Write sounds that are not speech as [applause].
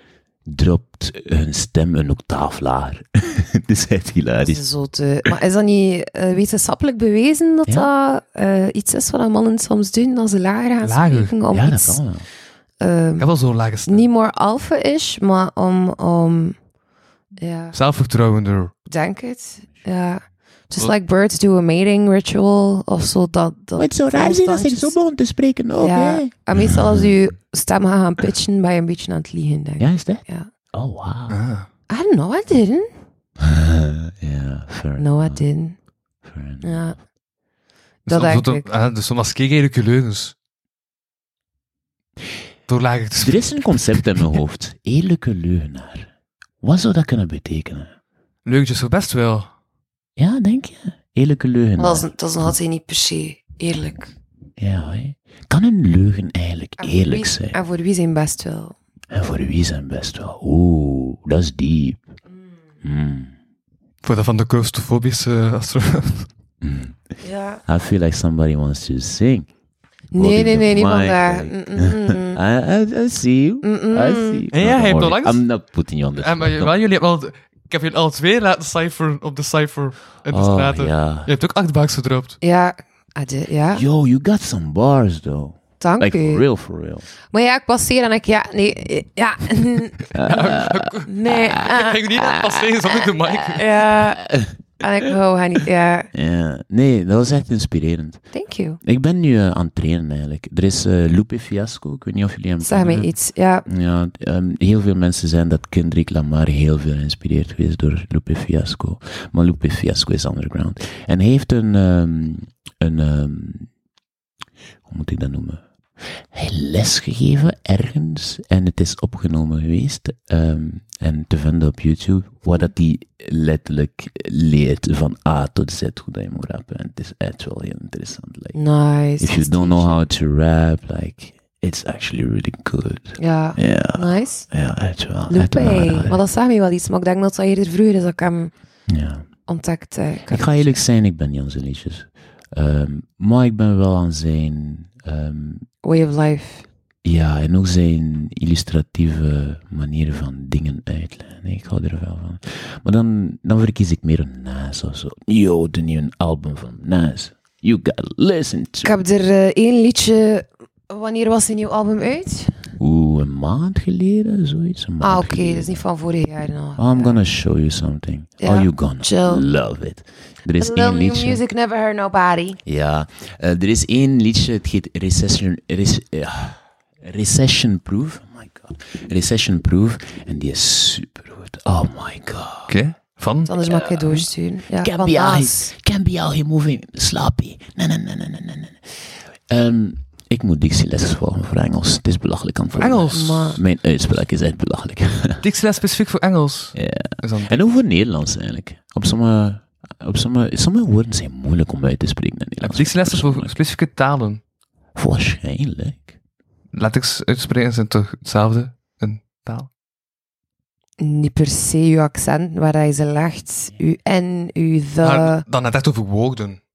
dropt hun stem een octaaf lager. [laughs] Het is echt Dat hilarisch. is zo te... Maar is dat niet eh, wetenschappelijk bewezen dat dat eh, iets is wat mannen soms doen als ze lager gaan Lager? spreken? Om Ja, dat iets, kan wel. Ik ehm, heb wel zo'n lage stem. niet meer alpha-ish, maar om... om ja. Zelfvertrouwen door. denk het. Ja. Just Wat- like birds do a mating ritual of zo. Dat, dat Maar het zou raar zijn als ik zo begon te spreken ook, Ja. hè? En meestal als je stem gaat gaan pitchen, ben je een beetje aan het liegen, denk ik. Ja, is dat? Ja. Oh, wow. Ah. I don't know, I didn't. Eh, ja, fair No, I enough, didn't. fair enough. Ja. Dus Dat om zo denk te- ik. ah, dus dan maskeer je eigenlijk je leugens. Door lager te Er spreken. is een concept in mijn hoofd. Eerlijke leugenaar. Wat zou dat kunnen betekenen? Leugentjes voor best wel. Ja, denk je? Eerlijke leugenaar. Dat is, dat is nog altijd niet per se eerlijk. Ja, hè? Kan een leugen eigenlijk En voor eerlijk wie- zijn? En voor wie zijn best wel. En voor wie zijn best wel? Oeh, dat is diep. Mm. Voor dat van de claustrofobische astronaut. Mm. Ja. I feel like somebody wants to sing. Nee, nee, the nee, niet mic, vandaag. like. Mm, mm, mm. I, I, I see you. Mm-mm. I see you. Ja, hij heeft Don't worry. al langs- I'm not putting you on the En Ah, maar, spot. maar jullie hebben al... Ik heb jullie al twee laten cijferen op de cijfer in de Oh, straten. ja. Je hebt ook acht baaks gedropt. Ja. I did, ja, Yo, you got some bars, though. dank Like, u. for real, for real. Maar ja, ik passeer en ik, ja, nee, eh, [laughs] ja, ah. nee, eh, Ah. [laughs] Ah. Ik ging niet passeren zonder de mic. ja, En ik hou haar niet. Ja, Ja. Nee, dat was echt inspirerend. thank you. Ik ben nu eh, aan het trainen eigenlijk. Er is eh Lupe Fiasco, ik weet niet of jullie hem Zeg mij kennen. iets. Ja, Ja, ehm, heel veel mensen zijn dat Kendrick Lamar heel veel geïnspireerd geweest door Lupe Fiasco. Maar Lupe Fiasco is underground. En hij heeft een, ehm, een ehm, hoe moet ik dat noemen? Hij heeft lesgegeven ergens en het is opgenomen geweest ehm, en te vinden op YouTube, waar dat hij letterlijk leert van A tot Z hoe dat je moet rappen. En het is echt wel heel interessant. Like, if you nice. don't know how to rap, like, it's actually really good. Ja, Ja, nice. ja, echt wel. echt Lupe. wel, ja. Maar dat zag mij wel iets. Maar ik denk dat dat eerder vroeger is dat ik hem Ja. ontdekte. Ik Ik ga eerlijk zijn, ik ben niet aan zijn liedjes. Ehm, maar ik ben wel aan zijn, ehm, Way of life. ja, en ook zijn illustratieve manier van dingen uitleggen. Ik hou er wel van. Maar dan, dan verkies ik meer een Nas of zo. Yo, de nieuwe album van Nas. You gotta listen Ik to. heb er eh, één liedje... Wanneer was zijn nieuw album uit? Oeh, een maand geleden, zoiets. Een maand Ah, oké. geleden. Oh, Dat is niet van vorig jaar nog. I'm gonna show you something. Ja, Oh, you gonna chill. love it. Er is Little één new liedje. music, never heard nobody. Ja, eh, er is één liedje, het heet Recession, Res- ja, Recession Proof. Oh my god. Recession Proof. En die is super goed. Oh my god. Oké. Van? Anders mag ik het doorsturen. Ja, Can't van be out Nas. here- can't be out here moving sloppy. Nee, nee, nee, nee, nee, nee, nee. Ehm, ik moet dictieles volgen voor Engels. Het is belachelijk aan het worden. Engels. Maar- Mijn uitspraak is echt belachelijk. [laughs] Dictionary specifiek voor Engels. Ja. Is dan- En ook voor Nederlands eigenlijk. Op sommige, op sommige, sommige woorden zijn moeilijk om uit te spreken in het Nederlands. Dictionary is voor specifieke talen. Waarschijnlijk. Latex uitspreken zijn toch hetzelfde? Een taal? Niet per se je accent waar je ze legt. U en, u the. Maar dan net echt over woorden.